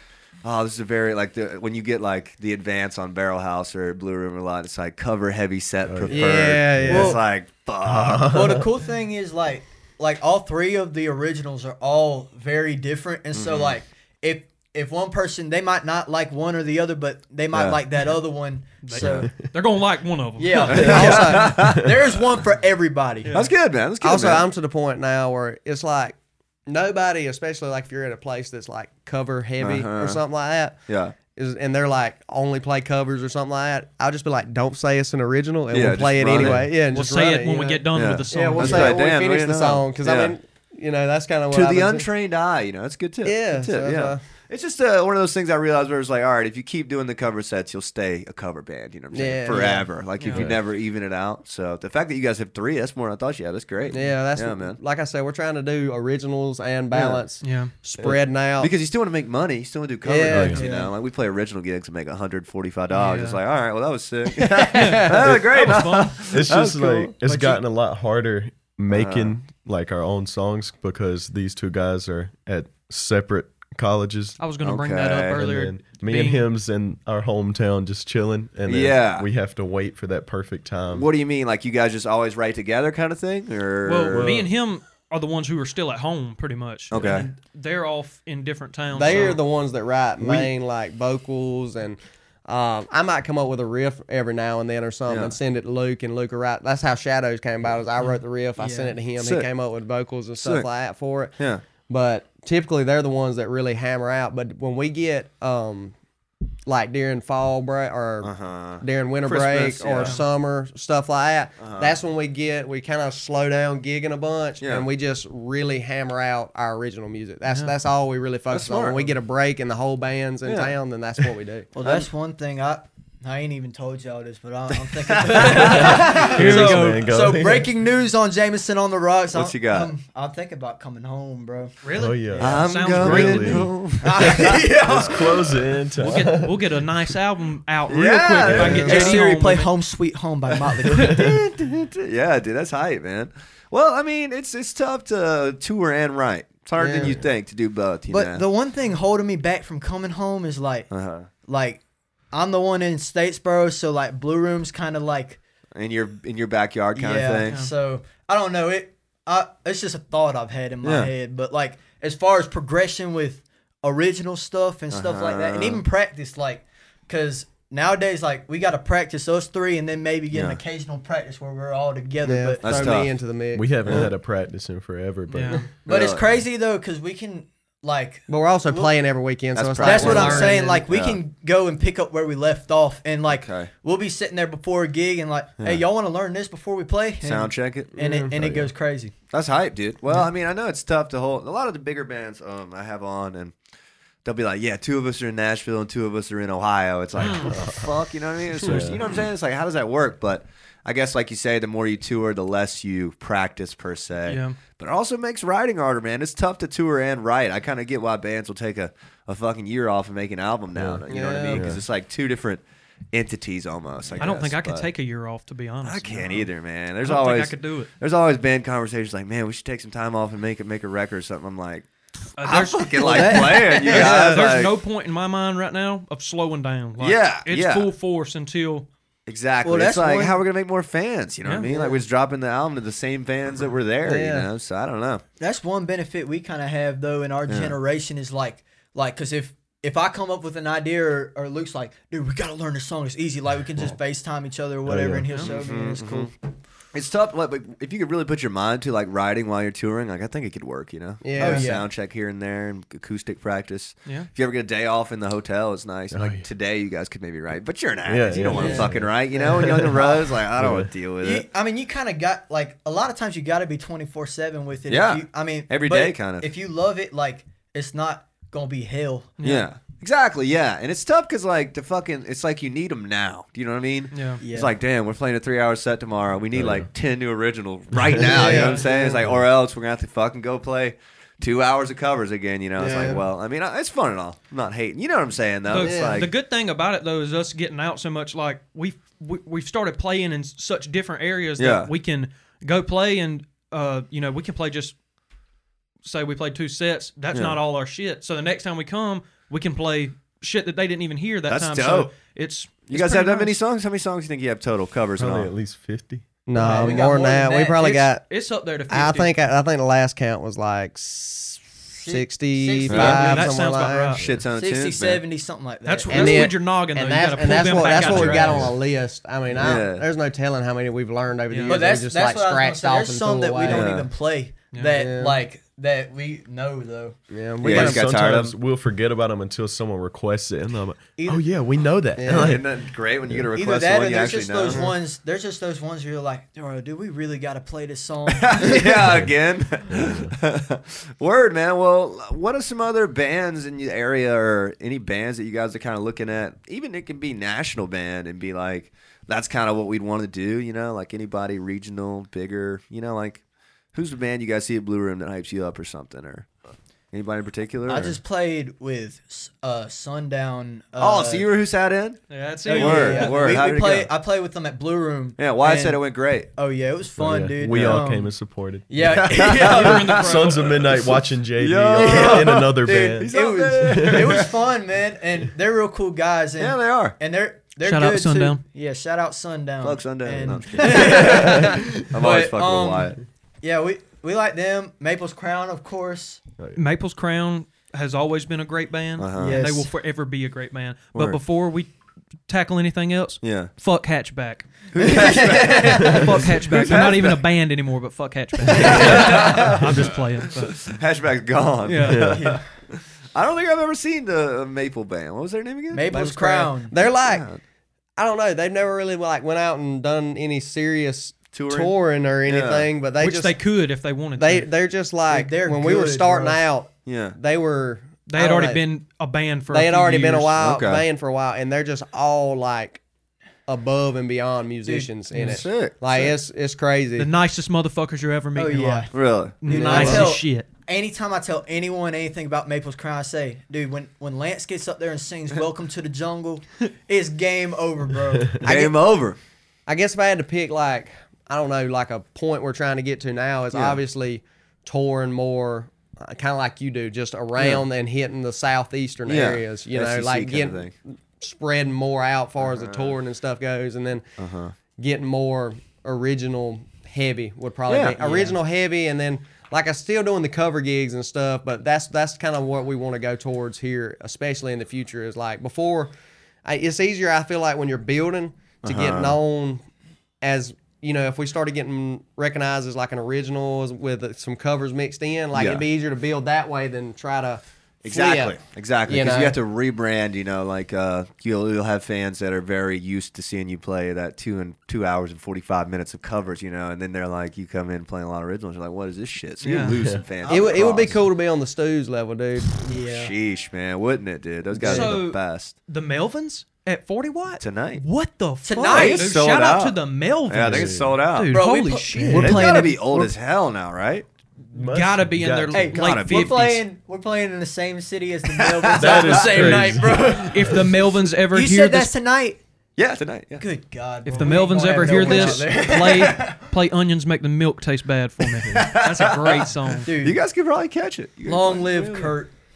oh, this is a very like the when you get like the advance on Barrel House or Blue Room a lot, it's like cover heavy set preferred. Yeah, And yeah. It's like fuck. well, the cool thing is like like all three of the originals are all very different, and Mm-hmm. so like if if one person they might not like one or the other, but they might Yeah. like that other one. So They're gonna like one of them. yeah, also, there's one for everybody. That's good, man. That's good. also, man. I'm to the point now where it's like nobody, especially like if you're at a place that's like cover heavy Uh-huh. or something like that, yeah. is, and they're like only play covers or something like that. I'll just be like, don't say it's an original, and Yeah, we'll play it just run anyway. it. Yeah, and We'll just say run it when you we know? get done Yeah. with the song. Yeah, we'll That's say right. it when Damn, we we finish didn't the know. song because Yeah. I mean, you know, that's kind of what to I've the been- untrained eye, you know, that's a good tip. Yeah, Good tip, so, yeah. uh, it's just uh, one of those things I realized where it's like, all right, if you keep doing the cover sets, you'll stay a cover band, you know what I'm saying? Yeah. Forever. Like if you Yeah. never even it out. So the fact that you guys have three, that's more than I thought you had. That's great. Yeah, that's yeah, man. like I said, we're trying to do originals and balance, Yeah. spreading out. Because you still want to make money, you still want to do cover Yeah. gigs, you Yeah. know. Like we play original gigs and make $145. It's Yeah. like, all right, well that was sick. that was great. That was fun. it's That was just like cool. it's But you- gotten a lot harder making like our own songs because these two guys are at separate colleges. I was gonna bring that Okay. up And earlier. And then me and Oh, being- him's in our hometown just chilling, and then Yeah. we have to wait for that perfect time. What do you mean? Like you guys just always write together kind of thing? Or Well, me and him are the ones who are still at home, pretty much. Okay. And they're off in different towns. They so- are the ones that write main like vocals and um, I might come up with a riff every now and then or something Yeah. and send it to Luke and Luke will write. That's how Shadows came about. Is I wrote the riff, I sent it to him. Sick. He came up with vocals and stuff Sick. like that for it. Yeah. But typically they're the ones that really hammer out. But when we get um, like during fall break or Uh-huh. during winter Christmas, break or yeah. summer stuff like that. That's when we get we kind of slow down gigging a bunch Yeah. and we just really hammer out our original music. That's that's all we really focus on. smart. When we get a break and the whole band's in Yeah. town, then that's what we do. Well, that's one thing I I ain't even told y'all this, but I, I'm thinking. Here so, we go, man, go. so breaking news on Jameson on the rocks. What I'm- you got? I'm, I'm thinking about coming home, bro. really. Oh, yeah. That I'm sounds going great to me. home. Let's close it in time. We'll get, we'll get a nice album out real Yeah, quick if I can get Hey Jenny Siri, home play with it. "Home Sweet Home" by Motley Crue. yeah, dude, that's hype, man. Well, I mean, it's it's tough to tour and write. It's harder than Yeah. you think to do both. You but know? the one thing holding me back from coming home is like, uh-huh. like I'm the one in Statesboro, so like Blue Room's kind of like in your in your backyard kind yeah. of thing. So I don't know it. I it's just a thought I've had in my Yeah. head, but like as far as progression with original stuff and stuff like Uh-huh. that, and even practice, like because nowadays like we got to practice us three, and then maybe get an Yeah. occasional practice where we're all together. Yeah, but That's throw tough. me into the mix. we haven't had a practice in forever, but Yeah. but it's Really? crazy though because we can like but we're also playing every weekend, so That's it's right. like That's we're what I'm learning saying. and- Like we Yeah. can go and pick up where we left off, and like Okay. we'll be sitting there before a gig, and like, hey, y'all want to learn this before we play? And, Sound check it. and it and it goes crazy. That's hype, dude. Well, I mean, I know it's tough to hold. A lot of the bigger bands um, I have on, and they'll be like, "Yeah, two of us are in Nashville and two of us are in Ohio." It's like, Oh. what the fuck? You know what I mean? It's- You know what I'm saying? It's like, how does that work? But I guess, like you say, the more you tour, the less you practice per se. Yeah. But it also makes writing harder, man. It's tough to tour and write. I kind of get why bands will take a, a fucking year off and make an album now. You know what I Yeah. mean? Because it's like two different entities almost. I, I don't think guess, I could but- take a year off, to be honest. I can't either, man. There's don't think I always could do it. There's always band conversations like, man, we should take some time off and make it make a record or something. I'm like, Uh, I there's fucking like playing, you guys. there's like- no point in my mind right now of slowing down. Like, Yeah, it's yeah. full force until Exactly. Well, it's that's like one- how we're gonna make more fans. You know what I Yeah. mean? Like we're just dropping the album to the same fans that were there. Yeah. You know, so I don't know. That's one benefit we kind of have though in our generation is like like because if if I come up with an idea or, or Luke's like, dude, we gotta learn this song. It's easy. Like we can just FaceTime each other or whatever, yeah. and he'll show me. and It's cool. It's tough. Like, but if you could really put your mind to like writing while you're touring, like I think it could work. You know? Yeah. Oh, yeah. Sound check here and there, and acoustic practice. Yeah. Oh, If you ever get a day off in the hotel, it's nice. like yeah. today, you guys could maybe write, but you're an actor. Yeah, you yeah, don't want to yeah. fucking write. You know, when you're on the roads, like I don't want to deal with You, it. I mean, you kind of got like a lot of times you got to be twenty four seven with it. Yeah. If you, I mean, Every every day day kinda. If you love it, like it's not gonna be hell. Yeah. Exactly, yeah, and it's tough because like the fucking, it's like you need them now. Do you know what I mean? Yeah. Yeah. Oh, It's like, damn, we're playing a three-hour set tomorrow. We need like ten new originals right now. You know what I'm saying? It's like, or else we're gonna have to fucking go play two hours of covers again. You know? It's Yeah. like, well, I mean, I- it's fun and all. I'm not hating. You know what I'm saying? Though, the, it's the like, good thing about it though is us getting out so much. Like we've we, we've started playing in such different areas Yeah. that we can go play and uh you know we can play just say we played two sets. That's Yeah. not all our shit. So the next time we come, we can play shit that they didn't even hear that That's time. dope. So it's you it's guys have pretty that many nice. songs? How many songs do you think you have total covers and Probably at all? least fifty. No, Man, we got more more than that. than We that. probably it's, got. it's up there to 50. I think. I think the last count was like s- sixty-five. Yeah, that somewhere sounds about like right. Shit ton of 60, tunes, man. 70, something like that. that's And that's then- with your noggin though. And You that's, gotta and pull that's them what back that's out what your we got ass. on a list. I mean, I, Yeah. there's no telling how many we've learned over the Yeah. years. But that's we just like that's what I was scratched gonna off say. There's and some threw that we away. don't Yeah. even play Yeah. that Yeah. like that we know though. Yeah, we Yeah, got he's got tired of sometimes we'll forget about them until someone requests it, and I'm like, Either- oh yeah, we know that. Yeah. Like, Isn't that great when you get a Either request for that or one you there's actually just know? those ones. There's just those ones where you're like, "Bro, dude, we really got to play this song. yeah, again. Word, man. Well, what are some other bands in your area or any bands that you guys are kind of looking at? Even it can be national band and be like, that's kind of what we'd want to do, you know? Like anybody regional, bigger, you know, like who's the band you guys see at Blue Room that hypes you up or something or anybody in particular? I or- just played with uh, Sundown. Uh, Oh, so you were who sat in? Yeah, that's oh, it. yeah, Word, yeah. word. We, How we did it play- go? I played with them at Blue Room. Yeah, why I and- said it went great. Oh yeah, it was oh, fun, yeah. dude. We all Um, came and supported. Yeah, We were in the crowd. Sons of Midnight watching JD Yo. in another dude, band. it was it was fun, man. And they're real cool guys. And, Yeah, they are. And they're they're Shout out good Sundown. Too. Yeah, shout out Sundown. Fuck Sundown. And- No, I'm, just kidding. I'm always But, fucking um, with Wyatt. Yeah, we we like them. Maple's Crown, of course. Maple's Crown has always been a great band. Uh-huh. and Yes. They will forever be a great band. Word. But before we tackle anything else, Yeah. fuck Hatchback. fuck Hatchback. They're not even a band anymore, but fuck Hatchback. I'm just playing. but- Hatchback's gone. yeah. Yeah. I don't think I've ever seen the uh, Maple Band. What was their name again? Maple's, Maple's Crown. Crown. They're like, I don't know. They've never really like went out and done any serious Touring? touring, or anything. But they Which just they could if they wanted they to. they're just like Dude, they're when we were good, starting bro. out, Yeah. they were They I had don't already know. been a band for a they had few already been a years. while Okay. band for a while, and they're just all like above and beyond musicians in it. Sick. Like it's it's crazy. The nicest motherfuckers you'll ever meet Oh in your yeah. life. Really? Dude, Nice I tell- as shit. Anytime I tell anyone anything about Maple's Crown, I say, dude, when when Lance gets up there and sings "Welcome to the Jungle," it's game over, bro. Game over. I guess if I had to pick, like, I don't know, like a point we're trying to get to now is obviously touring more, uh, kind of like you do, just around and hitting the southeastern Yeah. areas, you know, SEC like kinda Uh-huh. getting spreading more out far as the touring and stuff goes, and then getting more original heavy would probably Yeah. be original heavy, and then. Like I'm still doing the cover gigs and stuff, but that's that's kind of what we want to go towards here, especially in the future. Is like before, I, it's easier. I feel like when you're building to Uh-huh. get known as you know, if we started getting recognized as like an original as- with uh, some covers mixed in, like Yeah. it'd be easier to build that way than try to Exactly. flip. Exactly. You Because you, know? have to rebrand, you know, like uh, you'll, you'll have fans that are very used to seeing you play that two and two hours and 45 minutes of covers, you know, and then they're like, you come in playing a lot of originals. You're like, what is this shit? So Yeah. you lose some fans. It would it would be across. cool to be on the stews level, dude. Yeah. Sheesh, man. Wouldn't it, dude? Those guys are the So- best. The Melvins at 40 Watt? Tonight. What the fuck? Tonight? dude? They sold Shout out out. to the Melvins. Yeah, I think it's sold out. Dude, Bro, we holy pl- shit. We're They're playing gotta in- be old as hell now, right? Must- gotta be in their got- l- Hey, late gotta be. 50s. we're playing. We're playing in the same city as the Melvins That on the is same crazy. night, bro. If the Melvins ever you hear said this that's tonight. Yeah, tonight. Yeah. Good God. If bro, the we ain't Melvins gonna ever have hear no this, wins out there. play play onions make the milk taste bad for me. That's a great song. dude, You guys could probably catch it. You guys long probably live will. Kurt.